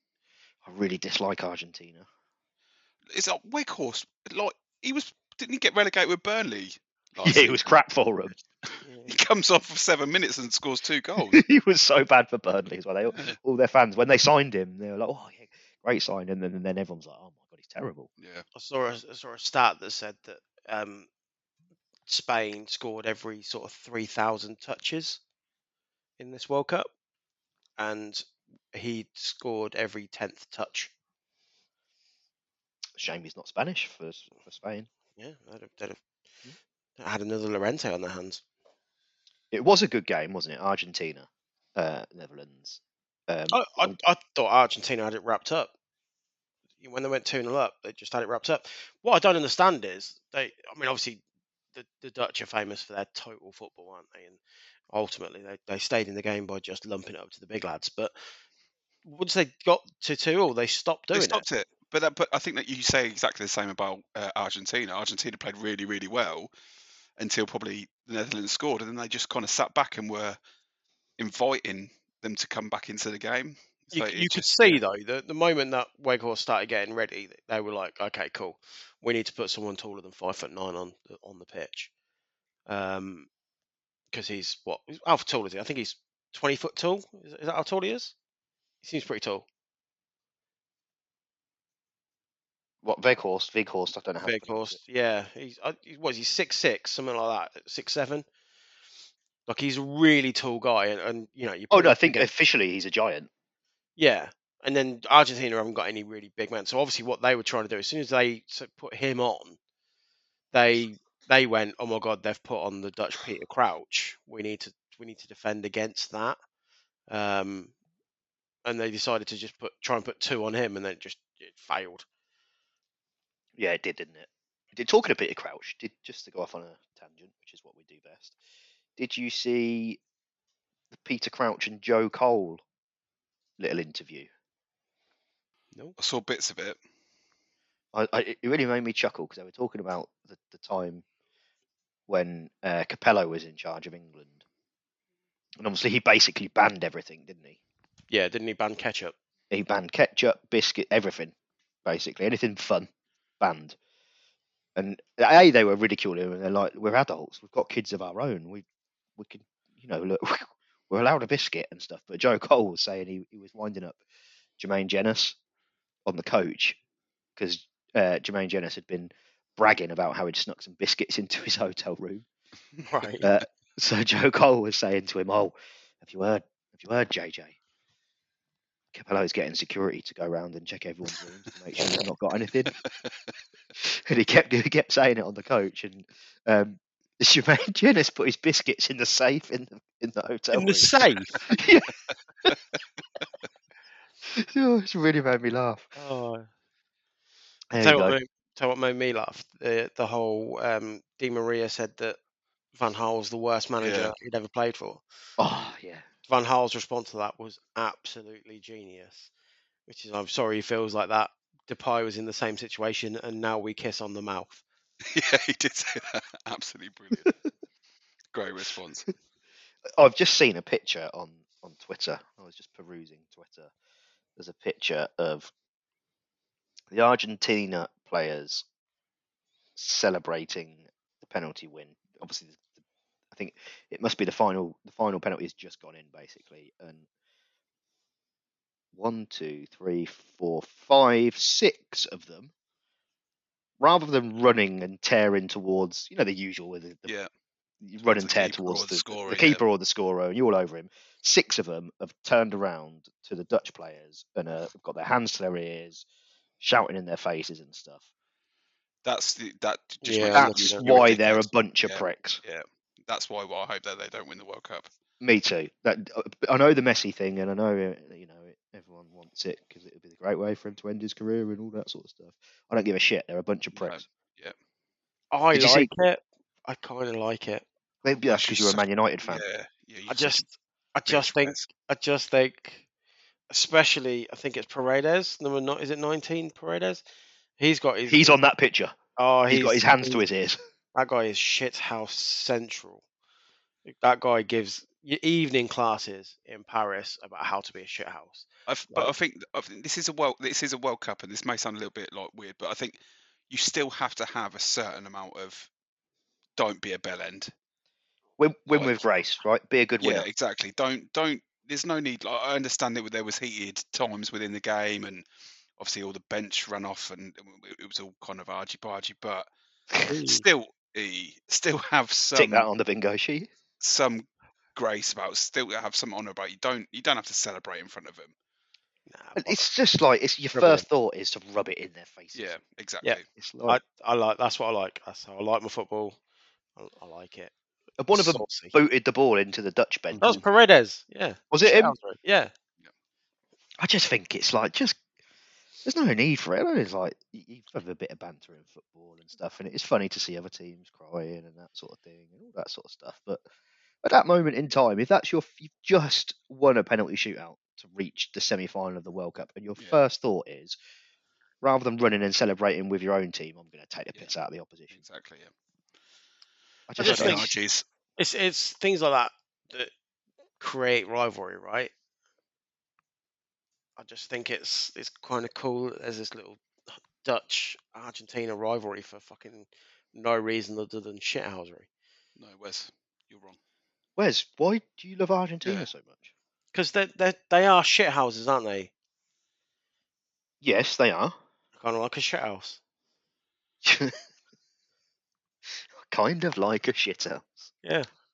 I really dislike Argentina. It's a Wakehorse. Like he was, didn't he get relegated with Burnley? last Yeah, it season? was crap for him. He comes off for seven minutes and scores two goals. he was so bad for Burnley as well. They, all- all their fans, when they signed him, they were like, "Oh, yeah, great sign," and then and then everyone's like, "Oh my god, he's terrible." yeah, I saw a, I saw a stat that said that um, Spain scored every sort of three thousand touches in this World Cup, and he scored every tenth touch. Shame he's not Spanish for S- for Spain. Yeah, I'd have, they'd have I had another Lorente on their hands. It was a good game, wasn't it? Argentina, uh, Netherlands. Um, I, I, and- I thought Argentina had it wrapped up. When they went 2 0 up, they just had it wrapped up. What I don't understand is, they. I mean, obviously, the, the Dutch are famous for their total football, aren't they? And ultimately, they, they stayed in the game by just lumping it up to the big lads. But once they got to 2 0, they stopped doing they it. stopped it. But that, but I think that you say exactly the same about uh, Argentina. Argentina played really really well until probably the Netherlands scored, and then they just kind of sat back and were inviting them to come back into the game. You, So c- it you could just- see, though, that the moment that Weghorst started getting ready, th- they were like, okay, cool. We need to put someone taller than five foot nine on, the- on the pitch. Um, because he's what? How tall is he? I think he's 20 foot tall. Is, is that how tall he is? He seems pretty tall. what Veghorst? Veghorst. I don't know how. to Big pronounce horse. it. Yeah. He's, I, he was he six six, something like that, six seven. Like he's a really tall guy, and, and you know you. Oh put no, him I think against- officially he's a giant. Yeah. And then Argentina haven't got any really big men. So obviously what they were trying to do, as soon as they s- put him on, they they went, Oh my god, they've put on the Dutch Peter Crouch. We need to we need to defend against that. Um and they decided to just put try and put two on him and then it just it failed. Yeah, it did, didn't it? Did talking of Peter Crouch? Did just to go off on a tangent, which is what we do best. Did you see the Peter Crouch and Joe Cole little interview? I saw bits of it. I, I, it really made me chuckle because they were talking about the, the time when uh, Capello was in charge of England, and obviously he basically banned everything, didn't he? Yeah, didn't he ban ketchup? He banned ketchup, biscuit, everything, basically anything fun, banned. And a they were ridiculing him, and they're like, "We're adults. We've got kids of our own. We we can, you know, look, we're allowed a biscuit and stuff." But Joe Cole was saying he, he was winding up Jermaine Jenas on the coach because uh, Jermaine Jenas had been bragging about how he'd snuck some biscuits into his hotel room. Right. Uh, so Joe Cole was saying to him, "Oh, have you heard? Have you heard, JJ? Capello's getting security to go round and check everyone's rooms to make sure they've not got anything." and he kept he kept saying it on the coach, and um, The Shamanian has put his biscuits in the safe in the in the hotel. in the room. safe. Oh, it's really made me laugh. Oh, There tell you you what go. made, tell you what made me laugh. The the whole um, Di Maria said that Van Gaal's the worst manager Yeah. he'd ever played for. Oh yeah. Van Gaal's response to that was absolutely genius, which is I'm sorry he feels like that. Depay was in the same situation, and now we kiss on the mouth. Yeah, he did say that. Absolutely brilliant. Great response. Oh, I've just seen a picture on on Twitter. I was just perusing Twitter. There's a picture of the Argentina players celebrating the penalty win. Obviously, the, the- I think it must be the final. The final penalty has just gone in, basically, and one, two, three, four, five, six of them. Rather than running and tearing towards, you know, the usual with the, the Yeah. you run Towards and the tear keeper or towards the the, the scorer, yeah. keeper or the scorer, and you're all over him. Six of them have turned around to the Dutch players and uh, have got their hands to their ears, shouting in their faces and stuff. That's the, that j- just Yeah, makes I me love That's that. you're why they're a dickhead. bunch of Yeah. pricks. That's why I hope that they don't win the World Cup. Me too. That I know the messy thing, and I know uh, you know everyone wants it because it would be the great way for him to end his career and all that sort of stuff. I don't give a shit. They're a bunch of No. pricks. I Did you like see- it. I kind of like it. Maybe that's Actually, because you're a such- Man United fan. Yeah. Yeah. you're I such a just, I bit of just think, press. I just think, especially, I think it's Paredes. Number nine, is it nineteen? Paredes. He's got his. He's on that picture. Oh, he's got his hands to he's- his ears. That guy is shit house central. That guy gives y- evening classes in Paris about how to be a shit house. I've, but I think I think this is a world this is a World Cup, and this may sound a little bit like weird, but I think you still have to have a certain amount of don't be a bell end. Win, win Like- with grace, right? Be a good Yeah, winner. exactly. Don't don't. There's no need. Like, I understand that there was heated times within the game, and obviously all the bench ran off, and it, it was all kind of argy bargy. But still, eh, still have Stick that some on the bingo sheet. some grace about. Still have some honour about. You don't you don't have to celebrate in front of them. Nah, And bollocks. It's just like it's your Rub it in. first thought is to rub it in their faces. Yeah, exactly. It's I, like I like that's what I like. That's how I like my football. I, I like it. and one of them Saucy. Mm-hmm. booted the ball into the Dutch bench. That was Paredes. Yeah. Was it him? Shithousery, Yeah. I just think it's like just there's no need for it. It's like y- you have a bit of banter in football and stuff, and it's funny to see other teams crying and that sort of thing and all that sort of stuff. But at that moment in time, if that's your f- you've just won a penalty shootout to reach the semi final of the World Cup, and your Yeah. first thought is rather than running and celebrating with your own team, I'm going to take the Yeah. piss out of the opposition. Exactly. Yeah. I I just, just think think- Argies. It's it's things like that that create rivalry, right? I just think it's it's kind of cool that there's this little Dutch Argentina rivalry for fucking no reason other than shithousery. No, Wes, you're wrong. Wes, why do you love Argentina Yeah. so much? Because they they they are shithouses, aren't they? Yes, they are. Kind of like a shithouse. kind of like a shitter. Yeah.